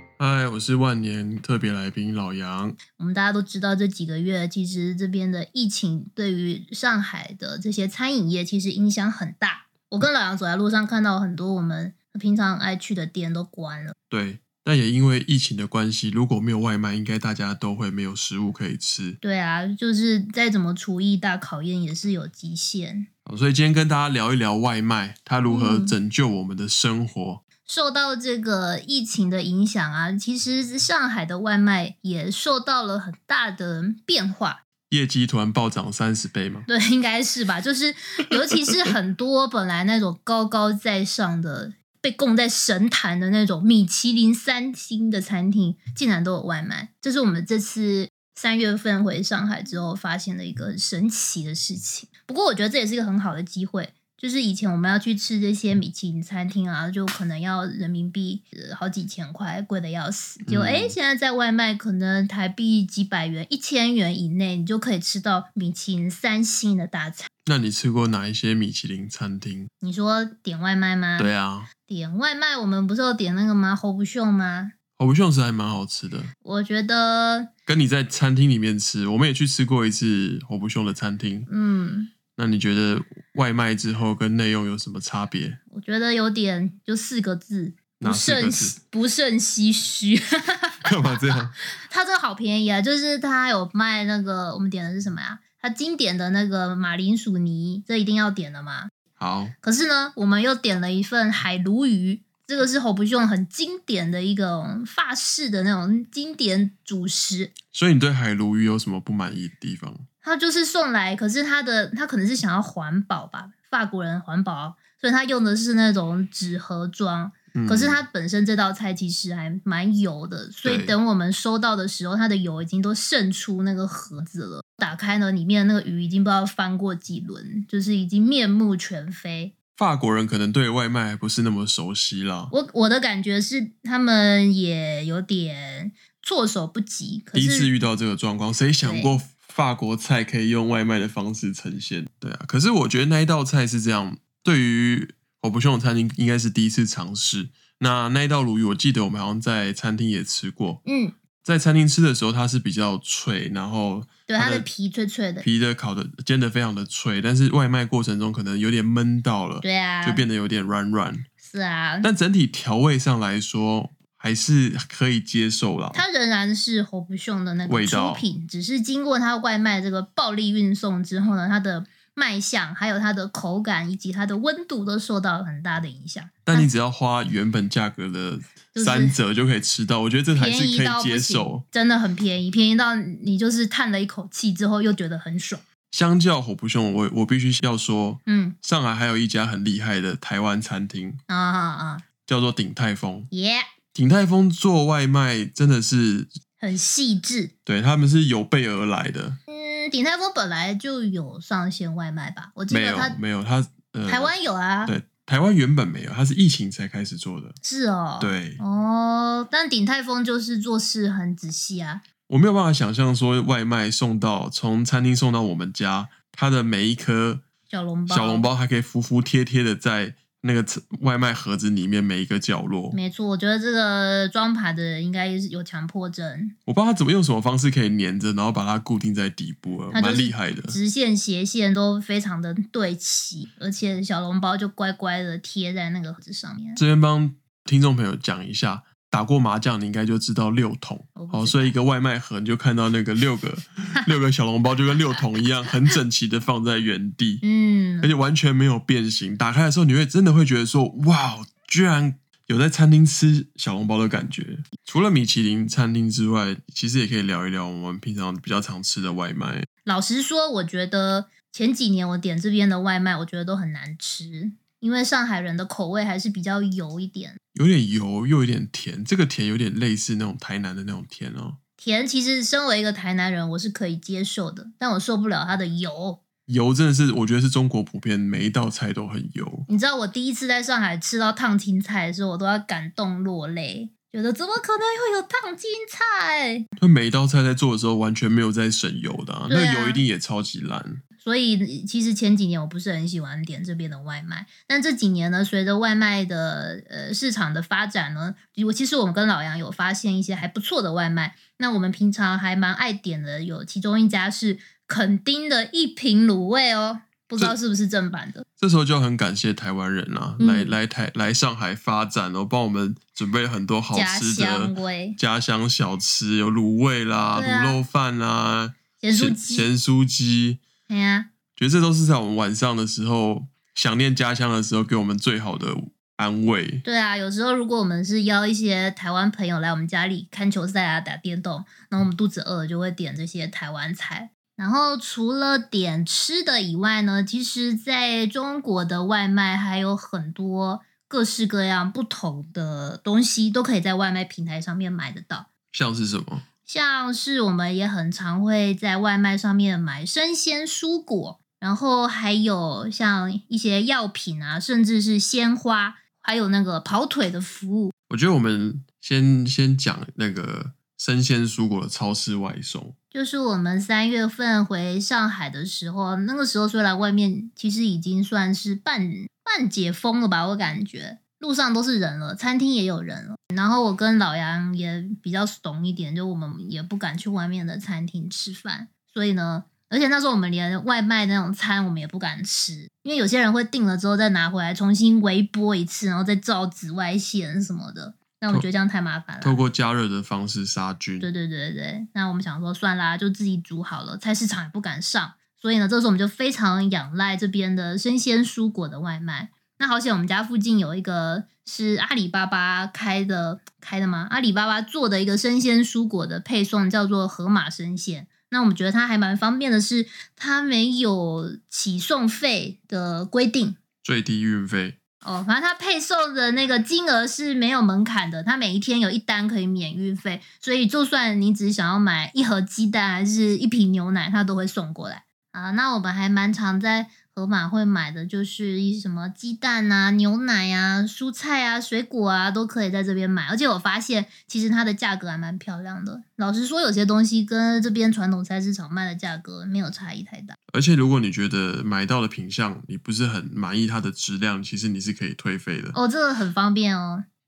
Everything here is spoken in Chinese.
嗨，我是万年特别来宾老杨。我们大家都知道，这几个月其实这边的疫情对于上海的这些餐饮业其实影响很大。我跟老杨走在路上，看到很多我们平常爱去的店都关了。对，但也因为疫情的关系，如果没有外卖，应该大家都会没有食物可以吃。对啊，就是再怎么厨艺大考验也是有极限。好所以今天跟大家聊一聊外卖，它如何嗯拯救我们的生活。受到这个疫情的影响啊，其实上海的外卖也受到了很大的变化。业绩突然暴涨三十倍嘛？对，应该是吧。就是尤其是很多本来那种高高在上的、被供在神坛的那种米其林三星的餐厅，竟然都有外卖。这是我们这次三月份回上海之后发现的一个很神奇的事情。不过我觉得这也是一个很好的机会。就是以前我们要去吃这些米其林餐厅啊，就可能要人民币、呃好几千块，贵的要死。就嗯哎、诶现在在外卖可能台币几百元、一千元以内，你就可以吃到米其林三星的大餐。那你吃过哪一些米其林餐厅？你说点外卖吗？对，啊，点外卖我们不是有点那个吗？侯不秀吗？好不秀是还蛮好吃的。我觉得，跟你在餐厅里面吃，我们也去吃过一次火不凶的餐厅。嗯，那你觉得外卖之后跟内用有什么差别？我觉得有点就四个字，不哪四胜个字不胜唏嘘。干嘛这样？它这个好便宜啊！就是它有卖那个我们点的是什么呀？它经典的那个马铃薯泥，这一定要点的嘛。好，可是呢，我们又点了一份海鲈鱼，这个是侯不用很经典的一个法式的那种经典主食。所以你对海鲈鱼有什么不满意的地方？它就是送来，可是它的它可能是想要环保吧，法国人环保，啊所以他用的是那种纸盒装。嗯可是它本身这道菜其实还蛮油的，所以对等我们收到的时候，它的油已经都渗出那个盒子了。打开呢，里面那个鱼已经不知道翻过几轮，就是已经面目全非。法国人可能对外卖还不是那么熟悉啦，我我的感觉是，他们也有点措手不及。可第一次是遇到这个状况，谁想过法国菜可以用外卖的方式呈现？对啊，可是我觉得那一道菜是这样，对于我不凶的餐厅应该是第一次尝试。那那一道鲈鱼，我记得我们好像在餐厅也吃过，嗯，在餐厅吃的时候它是比较脆，然后对，它它的的皮脆脆的，皮的烤的煎的非常的脆，但是外卖过程中可能有点闷到了，对啊就，变得有点软软。是啊，但整体调味上来说，还是可以接受啦。它仍然是侯不逊的那个味出道品，只是经过它外卖这个暴力运送之后呢，它的卖相、还有它的口感以及它的温度都受到很大的影响，但你只要花原本价格的三折就可以吃到，我觉得这还是便宜可到以不接行受。，真的很便宜，便宜到你就是叹了一口气之后又觉得很爽。相较火不凶，我我必须要说，嗯上海还有一家很厉害的台湾餐厅，啊啊啊，叫做鼎泰丰。耶、鼎泰丰做外卖真的是，很细致。对他们是有备而来的，嗯，鼎泰丰本来就有上线外卖吧？我记没得有它没有他呃台湾有啊，对台湾原本没有，它是疫情才开始做的。是哦，对，哦，但鼎泰丰就是做事很仔细啊。我没有办法想象说外卖送到从餐厅送到我们家，它的每一颗小笼包，小笼包还可以服服帖帖的在那个外卖盒子里面每一个角落。没错，我觉得这个装盘的人应该是有强迫症，我不知道它怎么用什么方式可以粘着，然后把它固定在底部了，它就是蛮厉害的。直线、斜线都非常的对齐，而且小笼包就乖乖的贴在那个盒子上面。这边帮听众朋友讲一下，打过麻将你应该就知道六筒我不。知道好，哦所以一个外卖盒你就看到那个六个六个小笼包就跟六筒一样，很整齐的放在原地。嗯而，且完全没有变形。打开的时候，你会真的会觉得说，哇，哦居然有在餐厅吃小笼包的感觉。除了米其林餐厅之外，其实也可以聊一聊我们平常比较常吃的外卖。老实说，我觉得前几年我点这边的外卖，我觉得都很难吃，因为上海人的口味还是比较油一点。有点油，又有点甜，这个甜有点类似那种台南的那种甜哦。甜其实身为一个台南人，我是可以接受的，但我受不了它的油。油真的是，我觉得是中国普遍每一道菜都很油。你知道我第一次在上海吃到烫青菜的时候，我都要感动落泪，觉得怎么可能会有烫青菜？就每一道菜在做的时候，完全没有在省油的、啊，对啊那油一定也超级烂。所以其实前几年我不是很喜欢点这边的外卖，但这几年呢，随着外卖的呃市场的发展呢，我其实我们跟老杨有发现一些还不错的外卖。那我们平常还蛮爱点的，有其中一家是垦丁的一品卤味哦，不知道是不是正版的？这时候就很感谢台湾人啊，嗯来来台来上海发展哦，帮我们准备了很多好家吃乡的味、家乡小吃，有卤味啦、对卤、啊肉饭啦、咸酥鸡，咸酥鸡，哎呀，觉得这都是在我们晚上的时候想念家乡的时候给我们最好的安慰。对啊，有时候如果我们是邀一些台湾朋友来我们家里看球赛啊、打电动，然后我们肚子饿了就会点这些台湾菜。然后除了点吃的以外呢，其实在中国的外卖还有很多各式各样不同的东西都可以在外卖平台上面买得到。像是什么？像是我们也很常会在外卖上面买生鲜蔬果，然后还有像一些药品啊，甚至是鲜花，还有那个跑腿的服务。我觉得我们先先讲那个生鲜蔬果的超市外送。就是我们三月份回上海的时候，那个时候虽然外面其实已经算是半半解封了吧，我感觉路上都是人了，餐厅也有人了。然后我跟老杨也比较怂一点，就我们也不敢去外面的餐厅吃饭，所以呢，而且那时候我们连外卖那种餐我们也不敢吃，因为有些人会订了之后再拿回来重新微波一次，然后再照紫外线什么的。那我觉得这样太麻烦了。透过加热的方式杀菌。对对对对对，那我们想说算啦，就自己煮好了，菜市场也不敢上，所以呢，这时候我们就非常仰赖这边的生鲜蔬果的外卖。那好险，我们家附近有一个是阿里巴巴开的，开的吗？阿里巴巴做的一个生鲜蔬果的配送，叫做盒马生鲜。那我们觉得它还蛮方便的是，它没有起送费的规定，最低运费，哦，反正它配送的那个金额是没有门槛的，它每一天有一单可以免运费，所以就算你只想要买一盒鸡蛋还是一瓶牛奶，它都会送过来啊。那我们还蛮常在盒马会买的，就是一什么鸡蛋啊、牛奶啊、蔬菜啊、水果啊，都可以在这边买。而且我发现，其实它的价格还蛮漂亮的。老实说，有些东西跟这边传统菜市场卖的价格没有差异太大。而且如果你觉得买到的品相你不是很满意它的质量，其实你是可以退费的。哦，这个很方便哦，